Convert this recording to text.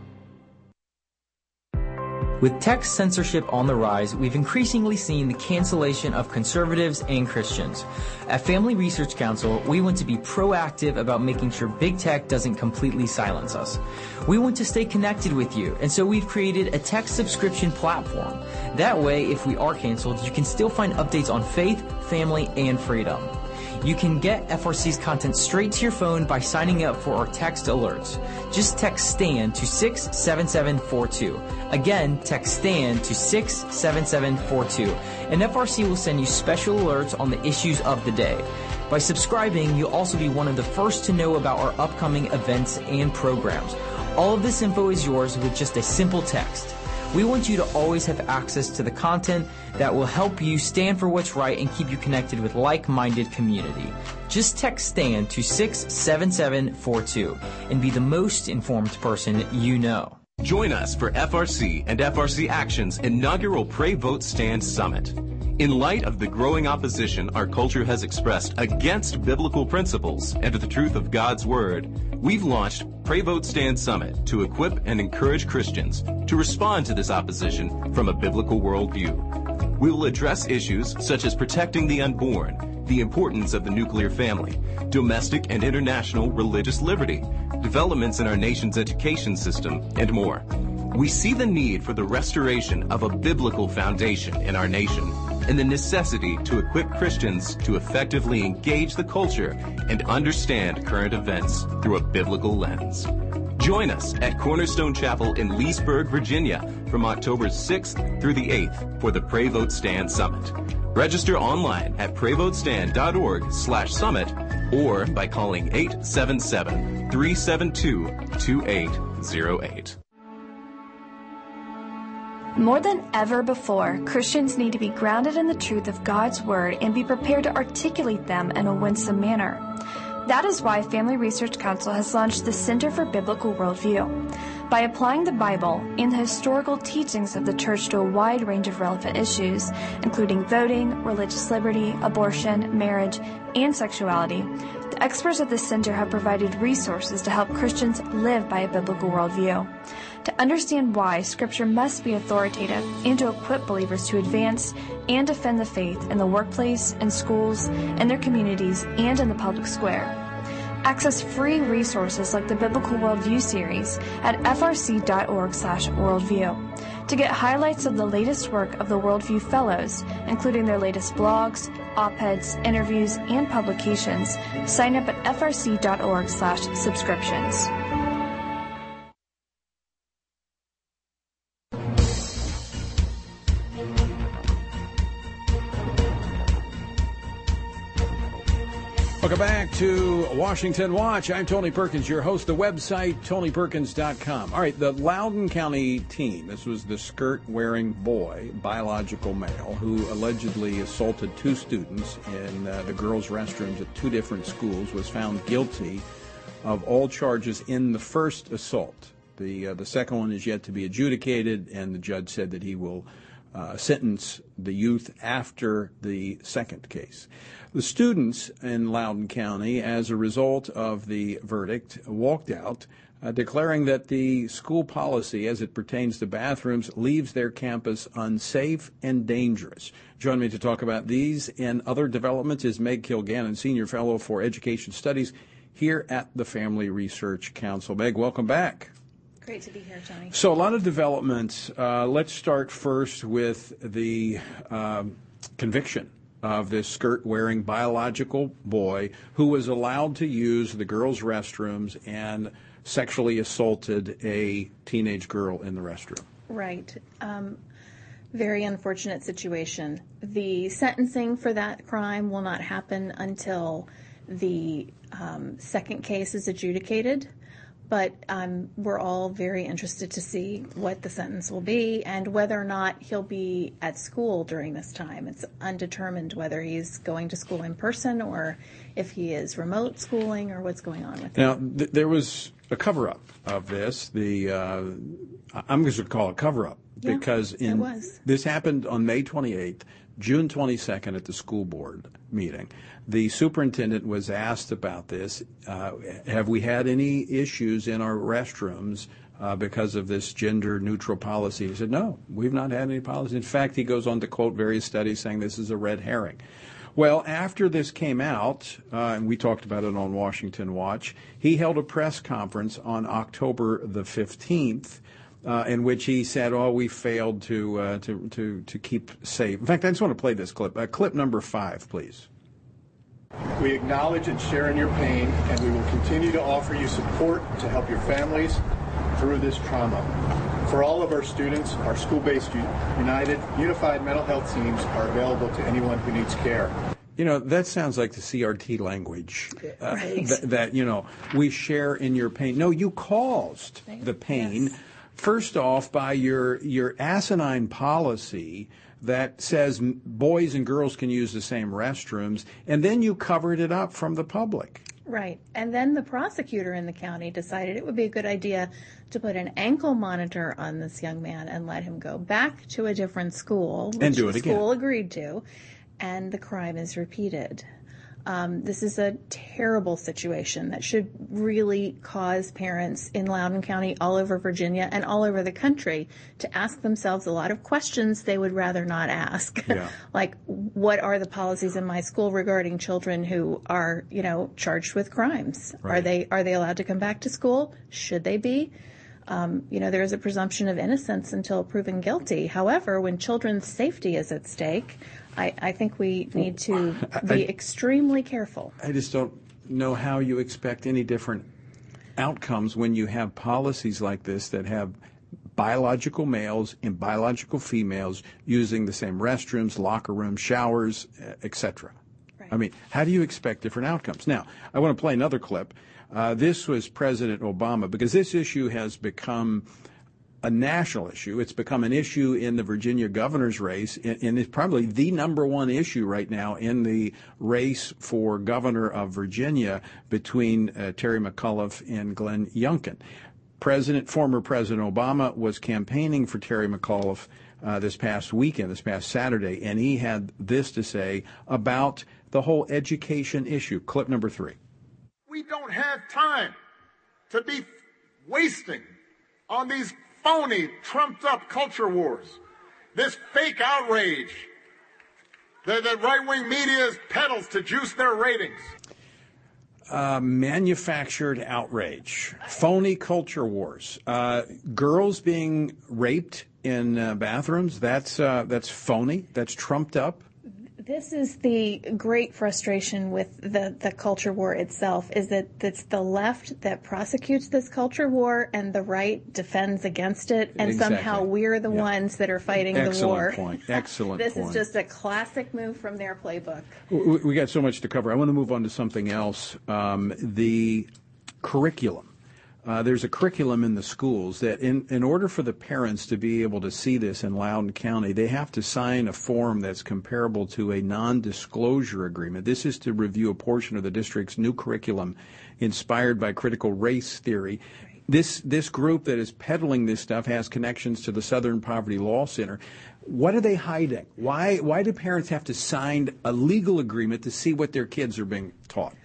With tech censorship on the rise, we've increasingly seen the cancellation of conservatives and Christians. At Family Research Council, we want to be proactive about making sure big tech doesn't completely silence us. We want to stay connected with you, and so we've created a tech subscription platform. That way, if we are canceled, you can still find updates on faith, family, and freedom. You can get FRC's content straight to your phone by signing up for our text alerts. Just text STAND to 67742. Again, text STAND to 67742. And FRC will send you special alerts on the issues of the day. By subscribing, you'll also be one of the first to know about our upcoming events and programs. All of this info is yours with just a simple text. We want you to always have access to the content that will help you stand for what's right and keep you connected with like-minded community. Just text STAND to 67742 and be the most informed person you know. Join us for FRC and FRC Action's inaugural Pray Vote Stand Summit. In light of the growing opposition our culture has expressed against biblical principles and the truth of God's Word, we've launched Pray Vote Stand Summit to equip and encourage Christians to respond to this opposition from a biblical worldview. We will address issues such as protecting the unborn, the importance of the nuclear family, domestic and international religious liberty, developments in our nation's education system, and more. We see the need for the restoration of a biblical foundation in our nation and the necessity to equip Christians to effectively engage the culture and understand current events through a biblical lens. Join us at Cornerstone Chapel in Leesburg, Virginia from October 6th through the 8th for the Pray Vote Stand Summit. Register online at prayvotestand.org slash summit or by calling 877-372-2808. More than ever before, Christians need to be grounded in the truth of God's Word and be prepared to articulate them in a winsome manner. That is why Family Research Council has launched the Center for Biblical Worldview. By applying the Bible and the historical teachings of the church to a wide range of relevant issues, including voting, religious liberty, abortion, marriage, and sexuality, the experts at the center have provided resources to help Christians live by a biblical worldview to understand why Scripture must be authoritative and to equip believers to advance and defend the faith in the workplace, in schools, in their communities, and in the public square. Access free resources like the Biblical Worldview series at frc.org/worldview. To get highlights of the latest work of the Worldview Fellows, including their latest blogs, op-eds, interviews, and publications, sign up at frc.org/subscriptions. Welcome back to Washington Watch. I'm Tony Perkins, your host. The website, tonyperkins.com. All right, the Loudoun County teen, this was the skirt wearing boy, biological male, who allegedly assaulted two students in uh, the girls' restrooms at two different schools, was found guilty of all charges in the first assault. The, uh, the second one is yet to be adjudicated, and the judge said that he will uh, sentence the youth after the second case. The students in Loudoun County, as a result of the verdict, walked out uh, declaring that the school policy as it pertains to bathrooms leaves their campus unsafe and dangerous. Join me to talk about these and other developments is Meg Kilgannon, Senior Fellow for Education Studies here at the Family Research Council. Meg, welcome back. Great to be here, Tony. So, a lot of developments. Uh, let's start first with the um, conviction of this skirt wearing biological boy who was allowed to use the girls' restrooms and sexually assaulted a teenage girl in the restroom. Right. Um, very unfortunate situation. The sentencing for that crime will not happen until the um, second case is adjudicated but um, we're all very interested to see what the sentence will be and whether or not he'll be at school during this time. It's undetermined whether he's going to school in person or if he is remote schooling or what's going on with now, him. Now, th- there was a cover up of this. The uh, I'm going to call it cover up yeah, because in this happened on May 28th, June 22nd at the school board meeting. The superintendent was asked about this. Uh, have we had any issues in our restrooms uh, because of this gender neutral policy? He said, no, we've not had any policy. In fact, he goes on to quote various studies saying this is a red herring. Well, after this came out, uh, and we talked about it on Washington Watch, he held a press conference on October the 15th. Uh, in which he said, "Oh, we failed to uh, to to to keep safe." In fact, I just want to play this clip. Uh, clip number five, please. We acknowledge and share in your pain, and we will continue to offer you support to help your families through this trauma. For all of our students, our school-based United Unified Mental Health teams are available to anyone who needs care. You know, that sounds like the CRT language. Uh, right. th- that, you know, we share in your pain. No, you caused the pain. Yes. First off, by your, your asinine policy that says boys and girls can use the same restrooms, and then you covered it up from the public. Right. And then the prosecutor in the county decided it would be a good idea to put an ankle monitor on this young man and let him go back to a different school, which And do it the again. school agreed to, and the crime is repeated. Um, this is a terrible situation that should really cause parents in Loudoun County, all over Virginia, and all over the country to ask themselves a lot of questions they would rather not ask. Yeah. like, what are the policies in my school regarding children who are, you know, charged with crimes? Are they are they allowed to come back to school? Should they be? Um, you know, there is a presumption of innocence until proven guilty. However, when children's safety is at stake, I, I think we need to be I- extremely careful. I just don't know how you expect any different outcomes when you have policies like this that have biological males and biological females using the same restrooms, locker rooms, showers, eh, etc. I mean, how do you expect different outcomes? Now, I want to play another clip. Uh, this was President Obama because this issue has become a national issue. It's become an issue in the Virginia governor's race, and it's probably the number one issue right now in the race for governor of Virginia between uh, Terry McAuliffe and Glenn Youngkin. President, former President Obama was campaigning for Terry McAuliffe uh, this past weekend, this past Saturday, and he had this to say about the whole education issue. Clip number three. We don't have time to be wasting on these phony, trumped up culture wars. This fake outrage that the right wing media peddles to juice their ratings. uh, manufactured outrage, phony culture wars, uh, girls being raped in uh, bathrooms. That's uh, that's phony. That's trumped up. This is the great frustration with the, the culture war itself is that it's the left that prosecutes this culture war and the right defends against it and Exactly. somehow we're the Yeah. ones that are fighting the Excellent war. point. Excellent this point. is just a classic move from their playbook. We, we got so much to cover. I want to move on to something else. Um, the curriculum. Uh, there's a curriculum in the schools that, in, in order for the parents to be able to see this in Loudoun County, they have to sign a form that's comparable to a non disclosure agreement. This is to review a portion of the district's new curriculum inspired by critical race theory. This, this group that is peddling this stuff has connections to the Southern Poverty Law Center. What are they hiding? Why, why do parents have to sign a legal agreement to see what their kids are being taught?